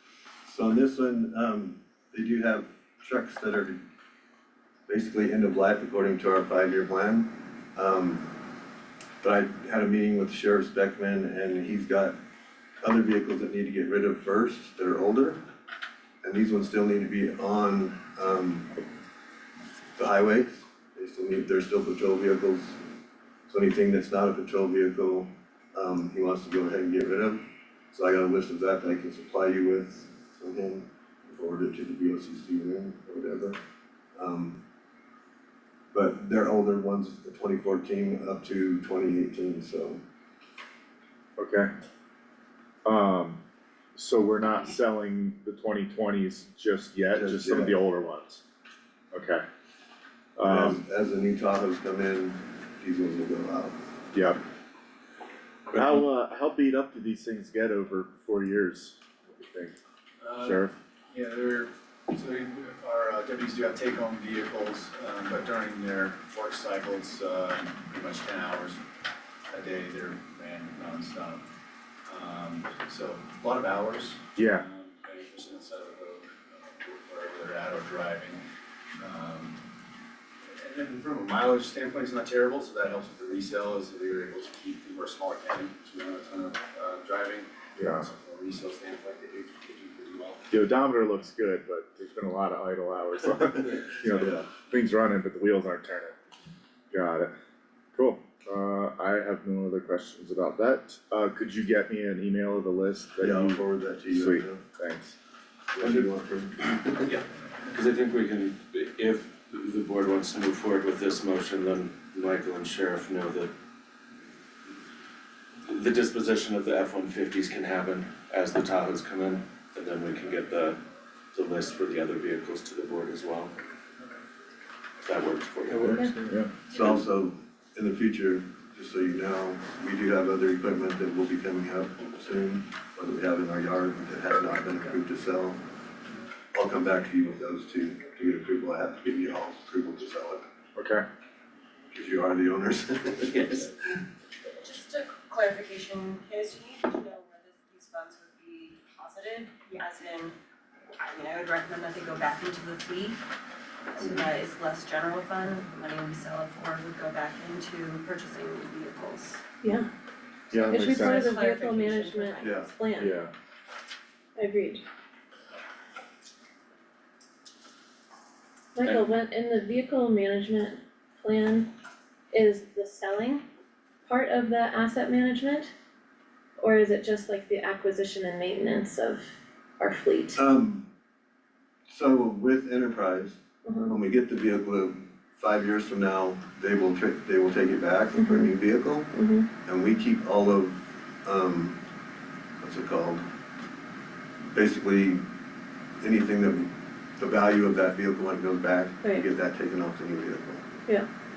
So on this one, um, they do have trucks that are basically end of life according to our five-year plan. Um, but I had a meeting with Sheriff Speckman and he's got other vehicles that need to get rid of first that are older. And these ones still need to be on, um, the highways. They still need, they're still patrol vehicles. So anything that's not a patrol vehicle, um, he wants to go ahead and get rid of. So I got a list of that that I can supply you with from him, forward it to the VOCC room or whatever. Um, but they're older ones, the twenty fourteen up to twenty eighteen, so Okay. Um, so we're not selling the twenty twenties just yet, Just just some of the yet. older ones? Okay. as, Um, as the new Tahoes come in, these ones will go out. yeah. How, uh, how beat up do these things get over four years? what do you think, Uh, Sheriff? Yeah, they're, so our uh, deputies do have take-home vehicles, um, but during their work cycles, um pretty much ten hours a day, they're ran nonstop. Um, so a lot of hours. Yeah, Um, and it's just inside of the road, uh, wherever they're at or driving. Um, and then from a mileage standpoint, it's not terrible, so that helps with the resale, is that we were able to keep, we're a smaller county, so we don't have a ton of, uh, driving. Yeah. So from a resale standpoint, they do, they do pretty well. the odometer looks good, but there's been a lot of idle hours on, you know, the Yeah, things running, but the wheels aren't turning. Got it. Cool. Uh, I have no other questions about that. Uh, could you get me an email of the list that yeah, I'll you, forward that to you. Sweet. thanks. What do you want from, Cause I think we can, if the board wants to move forward with this motion, then Michael and Sheriff know that the disposition of the F one fifties can happen as the Tahoes come in, and then we can get the, the list for the other vehicles to the board as well. If that works for you. Yeah. so also, in the future, just so you know, we do have other equipment that will be coming up soon, or that we have in our yard that has not been approved to sell. I'll come back to you with those two, to get approval, I have to give you all approval to sell it. Okay. Cause you are the owners. Yes. Just a clarification, Candace, do you need to know where this, these funds would be deposited? As in, I mean, I would recommend that they go back into the fleet, so that it's less general fund, the money we sell it for would go back into purchasing new vehicles. Yeah, Yeah, that it should be makes part of sense. the vehicle Clarification for management Yeah. plan, Yeah, agreed. Michael, when, in the vehicle management plan, is the selling part of the asset management? Or is it just like the acquisition and maintenance of our fleet? Um, so with Enterprise, Mhm. when we get the vehicle, five years from now, they will tri- they will take it back for a new vehicle, Mhm. and we keep all of, um, what's it called? Basically, anything that, we- the value of that vehicle when it goes back, we Right. get that taken off the new vehicle. Yeah.